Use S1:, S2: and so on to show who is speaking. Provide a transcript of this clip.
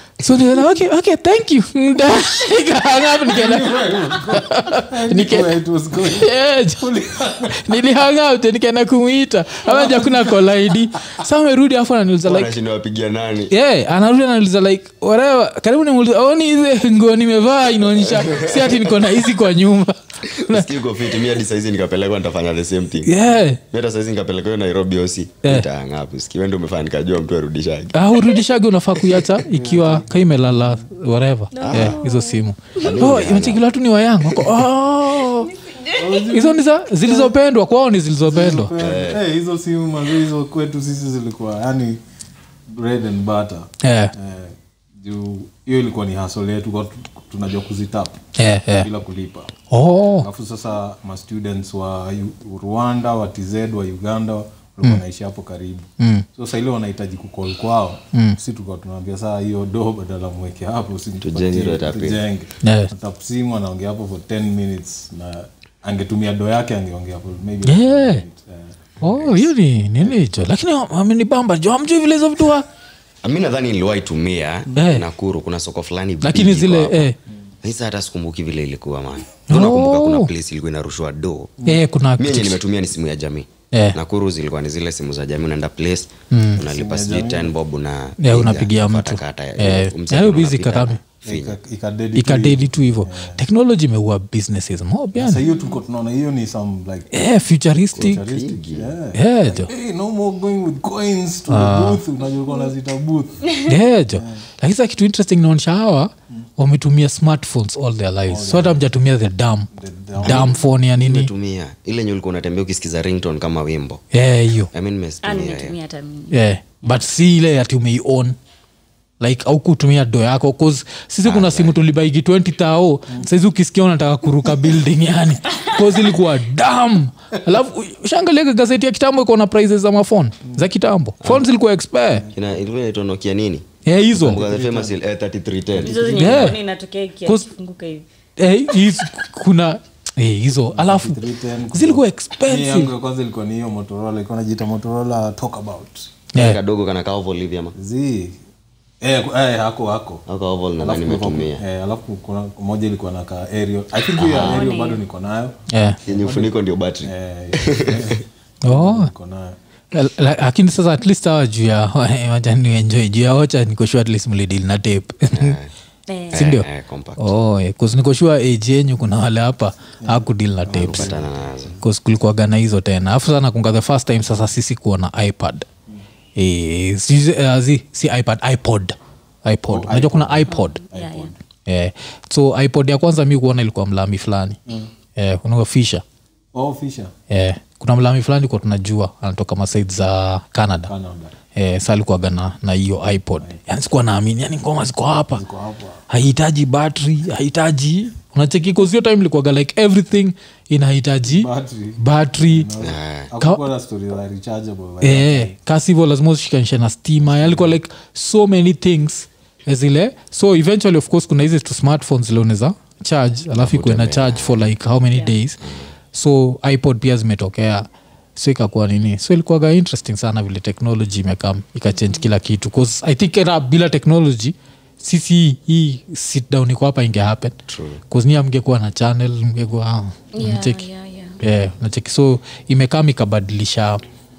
S1: so they were like, okay, okay, thank you Nikahang up, nikaenda-
S2: Anywhere it was going
S1: Yeah, jo- nilihang out nikaenda kumwita amaja kuna kolaidi sa amerudi afu ananiuliza like
S3: Wanashindwa wapigia nani
S1: yeah, anarudi anauliza like "Oh, whatever karibu nimuuliza oni hize nguo nimevaa inaonyesha si ati niko na hizi kwa nyumba
S3: Usikii uko fiti, mi hadi saizi nikapelekwa nitafanya the same thing
S1: yeah.
S3: Mi hata saizi nikapelekwa hiyo nairobi osi
S1: Eh.
S3: nitaangapu sikiwendo umefaa nikajua mtu arudishake
S1: Ah, urudishage unafaa kuiacha ikiwa kaimelala whatever yeah, hizo simu oh, imechekiliwa tu ni wayangu Wako, oh. hizo ni za zilizopendwa kwao ni zilizopendwa
S2: Eh, hizo simu mazee hizo kwetu sisi zilikuwa yani bread and butter
S1: Eh,
S2: Eh, juu hiyo ilikuwa ni hasole yetu kwa tu- tunajua kuzitap
S1: eh, eh.
S2: bila kulipa
S1: Oh,
S2: alafu sasa ma students wa U- rwanda wa tz wa uganda walikuwa wanaishi hapo karibu mm. so saile wanahitaji kukol kwao mm. si tukawa tunaambia saa hiyo do badala mweke hapo si
S3: Tujenge
S2: tupatie,
S3: hiyo tap in.
S2: tujenge
S1: Yeah.
S2: Tap simu anaongea hapo for 10 minutes na angetumia do yake angeongea hapo maybe
S1: Yeah.
S2: Eh,
S1: oh, hiyo ni nini hicho lakini amenibamba jo amjui vile hizo vitu wa-
S3: mi Ah, nadhani niliwahi tumia
S1: Eh.
S3: nakuru kuna soko fulani
S1: Lakini
S3: big
S1: zile,
S3: iko hapa.
S1: eh.
S3: Lakini sasa hata sikumbuki vile ilikuwa man
S1: Oh.
S3: nakumbuka kuna place ilikuwa inarushwa do
S1: eh, kuna
S3: mi yenye
S1: kitu-
S3: nimetumia ni simu ya jamii
S1: Eh.
S3: nakuru zilikuwa ni zile simu za jamii unaenda place mm. unalipa sijui 10 bob una
S1: Eh, unapigia mtu
S3: katakata ya-
S1: Eh,
S3: mzee
S1: hayo
S3: tu
S1: busy
S3: unapita.
S1: kakame
S3: Finya.
S2: ika- ikadedi tu
S1: ikadedi tu hivyo teknoloji imeua businesses mob
S2: Sasa
S1: yani
S2: hiyo tulikuwa tunaona hiyo ni some like
S1: eh, futuristic
S2: futuristic, yeah.
S1: eh, jo
S2: Hey, no more going with coins to the booth unajua uko nazita booth
S1: dejo lakini sa kitu interesting naonyesha hawa wametumia smartphones all their lives so hata mjatumia the dam dam phone ya nini
S3: nimetumia ile nye ulikuwa unatembea ukisikiza rington kama wimbo
S1: Eh, hiyo
S3: I mean, nimesitumia hiyo.
S4: Yaani nimetumia hata mimi
S1: yeah. but si ile ati umeion like au kutumia do yako cause sisi kuna simu tulibaigi 20 tao saizi ukisikia unataka kuruka building yani cause ilikuwa dam alafu shangaleka gazeti ya kitambo iko na prices za mafon za kitambo fon zilikuwa expire
S3: Ina- ilikuwa inaitwa nokia nini
S1: Eh, hizo
S3: Kumbuka the famous il- eh, 3310.
S4: hizo zenye
S1: Yeah.
S4: yeah. inatokea
S1: Cause-
S4: ikifunguka hivi
S1: Eh, hizo- kuna eh, hizo alafu
S2: 310 kuna-
S1: zilikuwa
S2: Hii Eh, yangu
S1: expensive
S2: ya kwanza ilikuwa ni hiyo motorola ilikuwa najiita motorola talk about
S1: Yeah.
S3: kadogo kana ka oval hivi ama
S2: z eh, ku- eh, hako hako
S3: Au ka oval nadhani
S2: Alafu kulikuwa-
S3: nimetumia
S2: eh, alafu kuna moja ilikuwa na ka aerial i think hiyo ya aerial bado niko nayo
S1: Yeah.
S3: yenye ufuniko ndio battery
S2: Eh, eh,
S1: Oh,
S2: niko nayo
S1: la- la- lakini sasa at least hawa juu ya wacha nienjoy juu ya wacha nikoshua at least mlidil na tape Oh,
S4: Eh.
S1: sindio
S3: Eh, eh, compact.
S1: nikoshua age yenyu kuna wale hapa hakudil na tapes
S3: Patana nazo.
S1: kulikuaga na hizo tena alafu sana kunga the first time sasa sisi kuona ipad Eh, si, eh, zi- si ipad ipod ipod unajua kuna ipod
S4: Yeah, yeah.
S1: Eh, so ipod ya kwanza mi kuona ilikuwa mlami fulani Eh, kunaga fisha
S2: oh fisher
S1: eh, kuna mlami fulani kuwa tunajua anatoka masaid za canada
S2: canada
S1: eh, sa alikuwaga na na hiyo ipod yani sikuwa naamini yani ngoma ziko hapa
S2: Iko hapo
S1: haihitaji battery haihitaji unacheki kuzio time ilikuwaga like everything inahitaji
S2: battery
S1: battery
S3: Eh,
S2: hakukuwa na story za rechargeable like,
S1: eh, kasi hivo lazima ushikanishe na stima yalikuwa like so many things zile so eventually of course kuna hizi tu smartphones zile unaweza charge alafu ikuwe na charge for like how many days so ipod pia zimetokea so ikakuwa nini so ilikuwaga interesting sana vile technology imekam ikachange kila kitu bcause i think era bila technology sisi hii sit down iko hapa inge happen kuznia mngekuwa na channel mngekuwa ah, mcheki
S4: yeah, yeah.
S1: yeah, nacheki so imekam ikabadilisha